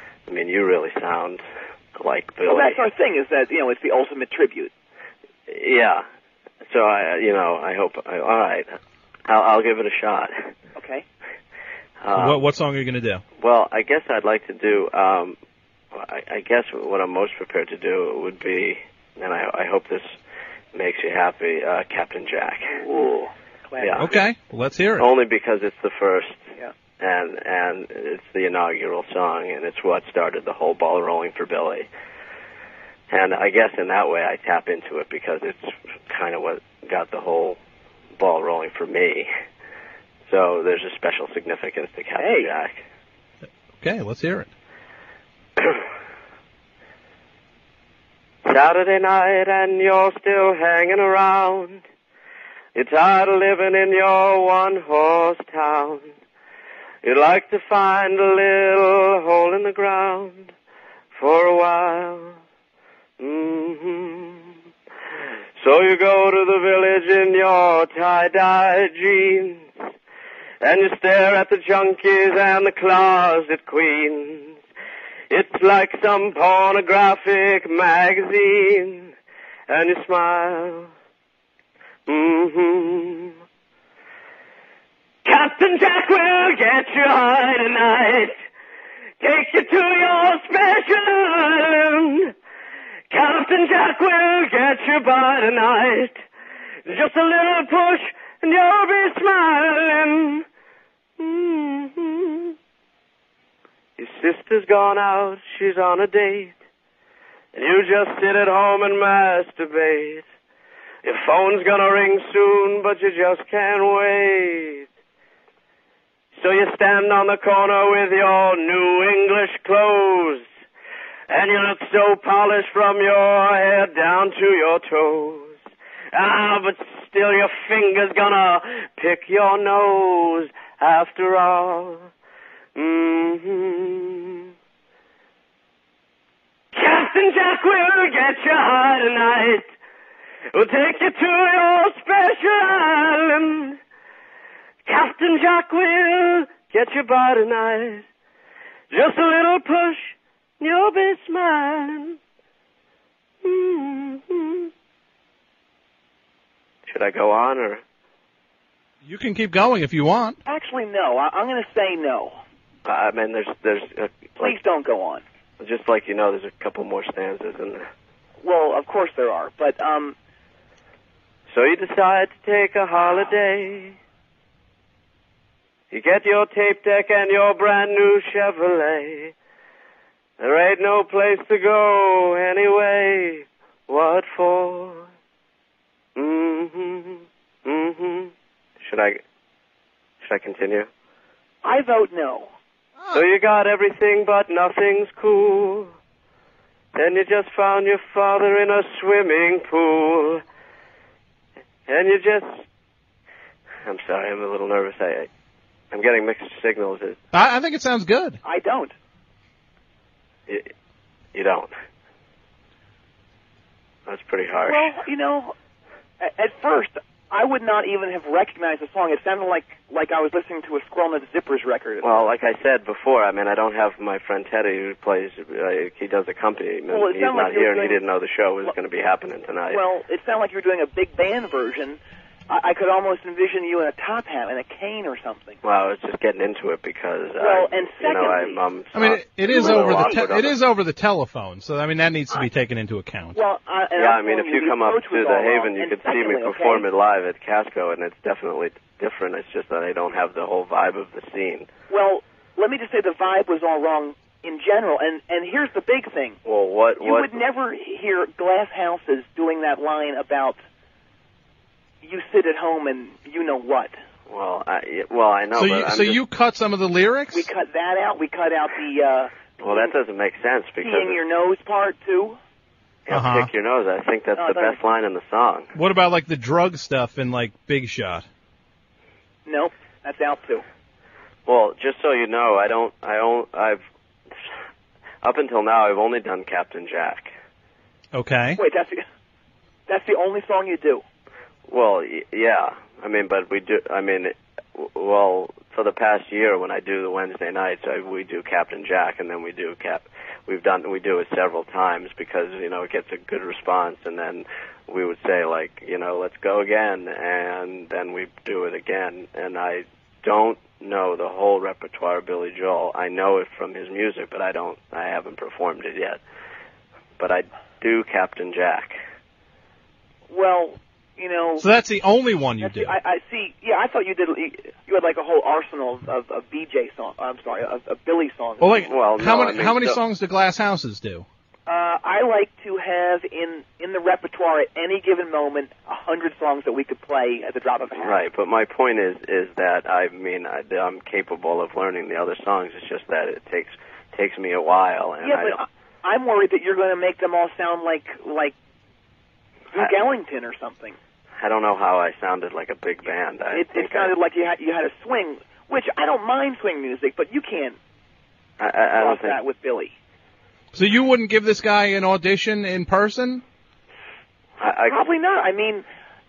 I mean, you really sound like Billy. well, that's our thing is that you know it's the ultimate tribute. yeah. So I, you know, I hope. I, all right, I'll, I'll give it a shot. Okay. Um, what what song are you gonna do? Well, I guess I'd like to do. Um, I, I guess what I'm most prepared to do would be, and I, I hope this makes you happy, uh, Captain Jack. Ooh. Glad- Yeah. Okay. Let's hear it. Only because it's the first, Yeah. and and it's the inaugural song, and it's what started the whole ball rolling for Billy. And I guess in that way, I tap into it because it's kind of what got the whole ball rolling for me. So there's a special significance to Captain Hey. Jack. Okay. Let's hear it. Saturday night and you're still hanging around. You're tired of living in your one horse town. You'd like to find a little hole in the ground for a while. hmm So you go to the village in your tie-dye jeans. And you stare at the junkies and the closet queens. It's like some pornographic magazine. And you smile. hmm Captain Jack will get you high tonight. Take you to your special end. Captain Jack will get you by tonight. Just a little push and you'll be smiling. Mhm. Mm-hmm. Your sister's gone out, she's on a date. And you just sit at home and masturbate. Your phone's gonna ring soon, but you just can't wait. So you stand on the corner with your new English clothes. And you look so polished from your head down to your toes. Ah, but still your finger's gonna pick your nose after all. hmm Captain Jack will get you high tonight. We'll take you to your special island. Captain Jack will get you by tonight. Just a little push, and you'll be smiling. hmm Should I go on or? You can keep going if you want. Actually, no. I, I'm going to say no. I mean, there's there's uh, Please don't go on. like, just like you know, there's a couple more stanzas in there. Well, of course there are, but um, So you decide to take a holiday. You get your tape deck and your brand new Chevrolet. There ain't no place to go anyway. What for? Mhm. Mhm. Should I should I continue? I vote no. So you got everything but nothing's cool. Then you just found your father in a swimming pool. And you just. I'm sorry, I'm a little nervous. I, I, am getting mixed signals. It, I, I think it sounds good. I don't. it, you don't. That's pretty harsh. Well, you know, at, at first I would not even have recognized the song. It sounded like like I was listening to a Squirrel Nut Zippers record. Well, like I said before, I mean, I don't have my friend Teddy who plays, uh, he does accompaniment. Well, it He's sounds not like you here, were and he doing- didn't know the show was Well- going to be happening tonight. Well, it sounded like you were doing a big band version. I, I could almost envision you in a top hat and a cane or something. Well, I was just getting into it because Well, I, and you know, secondly- I'm, I'm I mean, it, it is I'm a over little the awkward te- on it is over the telephone, so I mean that needs to be taken into account. Well, I, and yeah, I'm I mean, if telling you the come up approach to was the all Haven, wrong. you And could see me secondly, okay, perform it live at Casco, and it's definitely different. It's just that I don't have the whole vibe of the scene. Well, let me just say the vibe was all wrong in general. And and here's the big thing: Well, what you what would never hear glass houses doing that line about you sit at home and you know what. Well, I yeah, well, I know, so but you, I'm so just- you cut some of the lyrics. We cut that out. We cut out the uh, well, that doesn't make sense because peeing your nose part too. you know, Uh-huh. pick your nose. I think that's No, it the best line in the song. what about like the drug stuff in like Big Shot? Nope, that's out too. Well, just so you know, I don't, I don't, I've up until now, I've only done Captain Jack. Okay. Wait, that's the, that's the only song you do. Well, y- yeah. I mean, but we do. I mean, w- well, for the past year, when I do the Wednesday nights, I, we do Captain Jack, and then we do Cap. We've done. We do it several times because you know it gets a good response, and then we would say like, you know, let's go again, and then we do it again. And I don't know the whole repertoire of Billy Joel. I know it from his music, but I don't. I haven't performed it yet. But I do Captain Jack. Well, you know. So that's the only one you that's did. the- I, I see. Yeah, I thought you did. You had like a whole arsenal of, of, of BJ song. I'm sorry, of, of Billy songs. Well, like Well, how no, many I mean, how many so- songs do Glass Houses do? Uh, I like to have in in the repertoire at any given moment a hundred songs that we could play at the drop of a hat. Right, but my point is is that I mean I, that I'm capable of learning the other songs. It's just that it takes takes me a while, and Yeah, I but don't. I- I'm worried that you're going to make them all sound like like Duke I- Ellington or something. I don't know how I sounded like a big band. I It, it think sounded like you had you had a swing, which I don't mind swing music, but you can't I, I, I cross don't think. that with Billy. So you wouldn't give this guy an audition in person? I, I, Probably not. I mean,